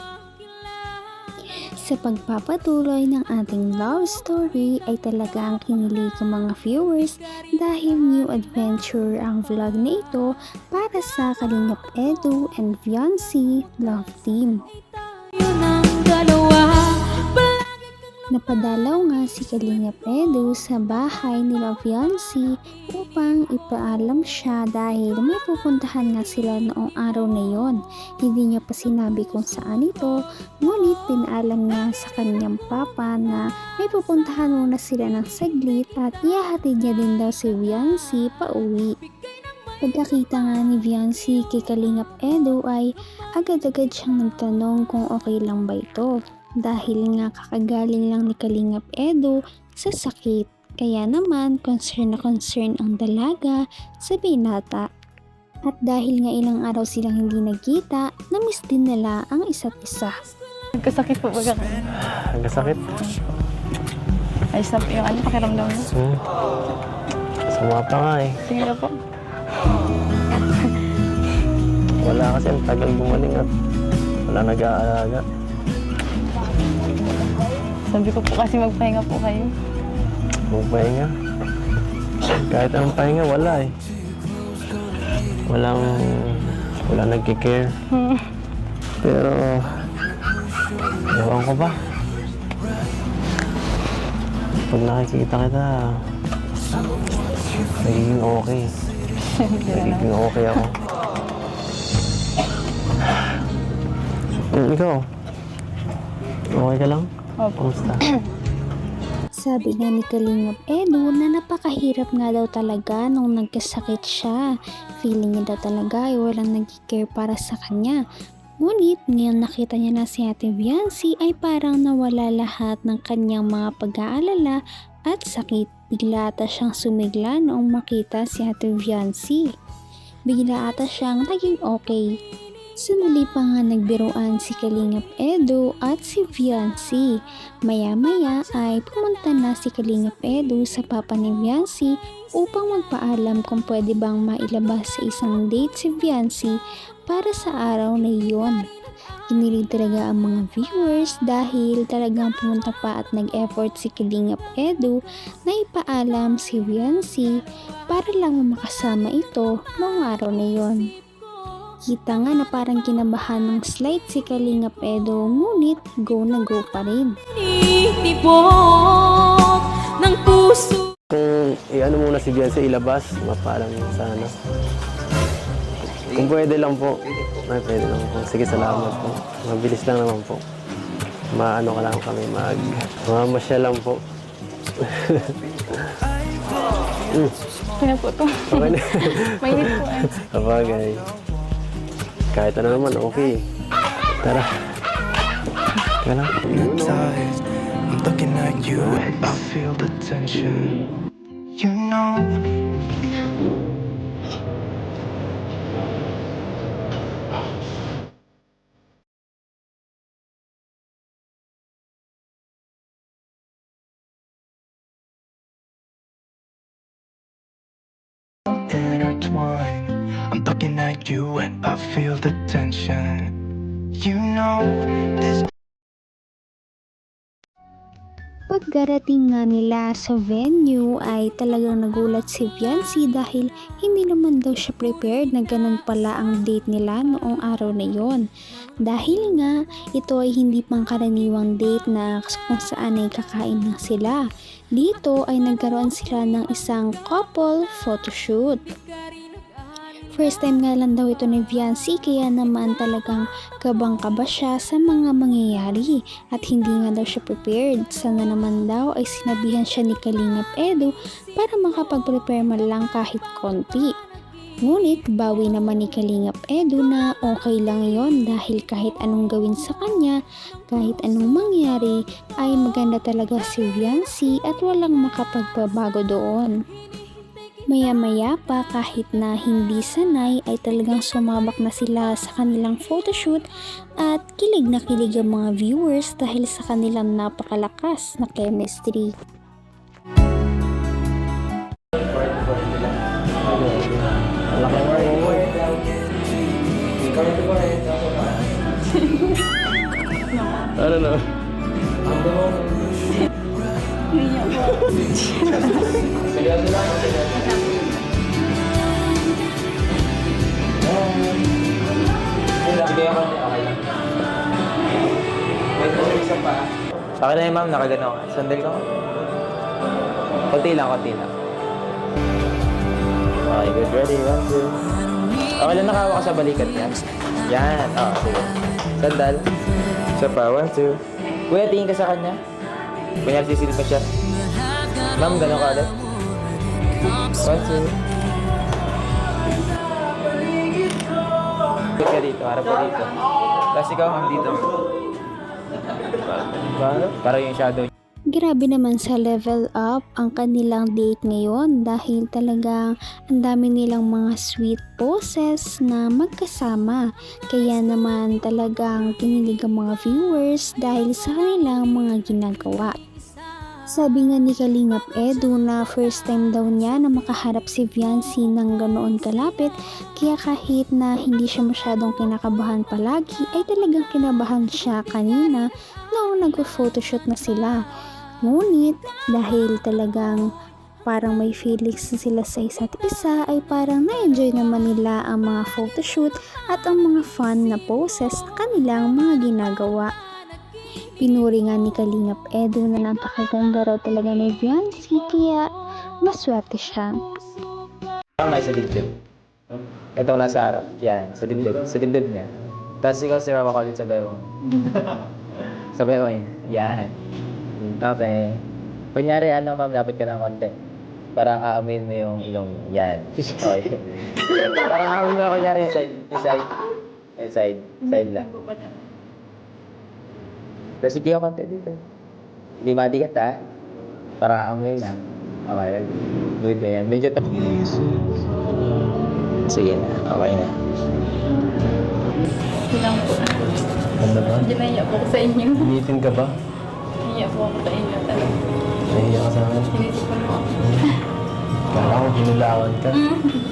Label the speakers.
Speaker 1: Sa pagpapatuloy ng ating love story ay talagang kinilig ang mga viewers dahil new adventure ang vlog na ito para sa Kalingap Edu and Viancy Love Team. Napadalaw nga si Kalinga Pedro sa bahay nila Viancy upang ipaalam siya dahil may pupuntahan nga sila noong araw na yon. Hindi niya pa sinabi kung saan ito, ngunit pinaalam niya sa kanyang papa na may pupuntahan muna sila ng saglit at ihahatid niya din daw si Viancy pa uwi. Pagkakita nga ni Viancy kay Kalingap Edo ay agad-agad siyang nagtanong kung okay lang ba ito dahil nga kakagaling lang ni Kalingap Edo sa sakit. Kaya naman concern na concern ang dalaga sa binata. At dahil nga ilang araw silang hindi nagkita, namiss din nila ang isa't isa.
Speaker 2: Nagkasakit po ba ka?
Speaker 3: Nagkasakit.
Speaker 2: Ay, sa yung ano, pakiramdam mo.
Speaker 3: Hmm. Sama pa nga eh.
Speaker 2: Sige na po.
Speaker 3: Wala kasi ang tagal gumaling at wala nag-aalaga.
Speaker 2: Sabi ko po kasi magpahinga po kayo.
Speaker 3: Huwag pahinga. Kahit anong pahinga, wala eh. Walang, wala nagkikare. Pero, ewan ko ba? Pag nakikita kita, nagiging okay. Nagiging okay ako. Hmm, ikaw? Okay ka lang?
Speaker 2: Opo.
Speaker 3: Kumusta?
Speaker 1: Sabi nga ni Kalingap Edo na napakahirap nga daw talaga nung nagkasakit siya. Feeling niya daw talaga ay walang nag-care para sa kanya. Ngunit ngayon nakita niya na si Ate Viancy ay parang nawala lahat ng kanyang mga pag-aalala at sakit. Bigla ata siyang sumigla noong makita si Ate Viancy. Bigla ata siyang naging okay. Sandali pa nga nagbiruan si Kalingap Edo at si Viancy. Maya-maya ay pumunta na si Kalingap Edo sa papa ni Viancy upang magpaalam kung pwede bang mailabas sa isang date si Viancy para sa araw na iyon. Kinilig talaga ang mga viewers dahil talagang pumunta pa at nag-effort si Kalingap Edo na ipaalam si Viancy para lang makasama ito noong araw na iyon. Kita nga na parang kinabahan ng slight si Kalingap Edo ngunit go na go pa rin.
Speaker 4: Tibok ng puso
Speaker 3: Kung i-ano muna si Beyonce ilabas, mapaalam sana. Kung pwede lang po. Ay, pwede lang po. Sige, salamat po. Mabilis lang naman po. Maano ka lang kami, mag... Mamamasya lang po.
Speaker 2: Kaya po to.
Speaker 3: Okay na.
Speaker 2: Mainit po eh.
Speaker 3: Kapagay. Kahit ano naman, okay. Tara. Teka.
Speaker 5: I'm looking at you I feel the tension. You know. I'm looking at you and I feel the tension. You know this
Speaker 1: Pagkarating nga nila sa venue ay talagang nagulat si Viancy dahil hindi naman daw siya prepared na ganun pala ang date nila noong araw na yon. Dahil nga ito ay hindi pangkaraniwang date na kung saan ay kakain lang sila. Dito ay nagkaroon sila ng isang couple photoshoot. First time nga lang daw ito ni Viancy kaya naman talagang kabang-kaba siya sa mga mangyayari at hindi nga daw siya prepared. Sana naman daw ay sinabihan siya ni Kalingap Edo para makapag-prepare man lang kahit konti. Ngunit bawi naman ni Kalingap Edo na okay lang yon dahil kahit anong gawin sa kanya, kahit anong mangyari, ay maganda talaga si Viancy at walang makapagbabago doon. Maya-maya pa kahit na hindi sanay ay talagang sumabak na sila sa kanilang photoshoot at kilig na kilig ang mga viewers dahil sa kanilang napakalakas na chemistry.
Speaker 3: Ano na?
Speaker 6: Sa akin na yun, ma'am. Nakagano ka. Sandal ko. Konti lang, konti lang. Okay, good. Ready? One, two. Okay lang nakawa ka sa balikat yan. Yan. Oh, sige. Sandal. Isa pa. One, two. Kuya, tingin ka sa kanya. Kuya, sisilip pa siya. Ma'am, gano'n ka ulit. One, two. Harap ka dito, harap ka dito. Tapos ikaw, ma'am, dito. Parang yung shadow
Speaker 1: Grabe naman sa level up ang kanilang date ngayon dahil talagang ang dami nilang mga sweet poses na magkasama. Kaya naman talagang kinilig ang mga viewers dahil sa kanilang mga ginagawa. Sabi nga ni Kalingap Edu na first time daw niya na makaharap si Viancy ng ganoon kalapit kaya kahit na hindi siya masyadong kinakabahan palagi ay talagang kinabahan siya kanina noong nag-photoshoot na sila. Ngunit dahil talagang parang may feelings na sila sa isa't isa ay parang na-enjoy naman nila ang mga photoshoot at ang mga fun na poses na kanilang mga ginagawa. Pinuri nga ni Kalingap Edu na napakaganda raw talaga ni Viancy kaya maswerte siya.
Speaker 6: Ang nasa dibdib. Ito nasa harap. Yan, sa dibdib. Sa dibdib niya. Tapos ikaw si Mama Colin sa bero. sa niya. Yan. Okay. Kunyari, ano ma'am, dapat ka ng konti. Parang aamin mo yung ilong yan. Okay. Parang aamin mo, kunyari, yung side. Yung side. Yung side. Side lang. Tapos sige ako konti dito. Hindi madigat ha. Parang aamin lang. Okay. Good na yan. Medyo Sige na, okay na.
Speaker 2: Ilang po.
Speaker 3: Ano ba?
Speaker 2: Medyo naiya po ako sa inyo.
Speaker 3: Umitin ka ba?
Speaker 2: Naiya po ako sa inyo talaga.
Speaker 3: Nahiya ka sa akin.
Speaker 2: Sinisipan mo ako.
Speaker 3: Kala ko hinulawan ka.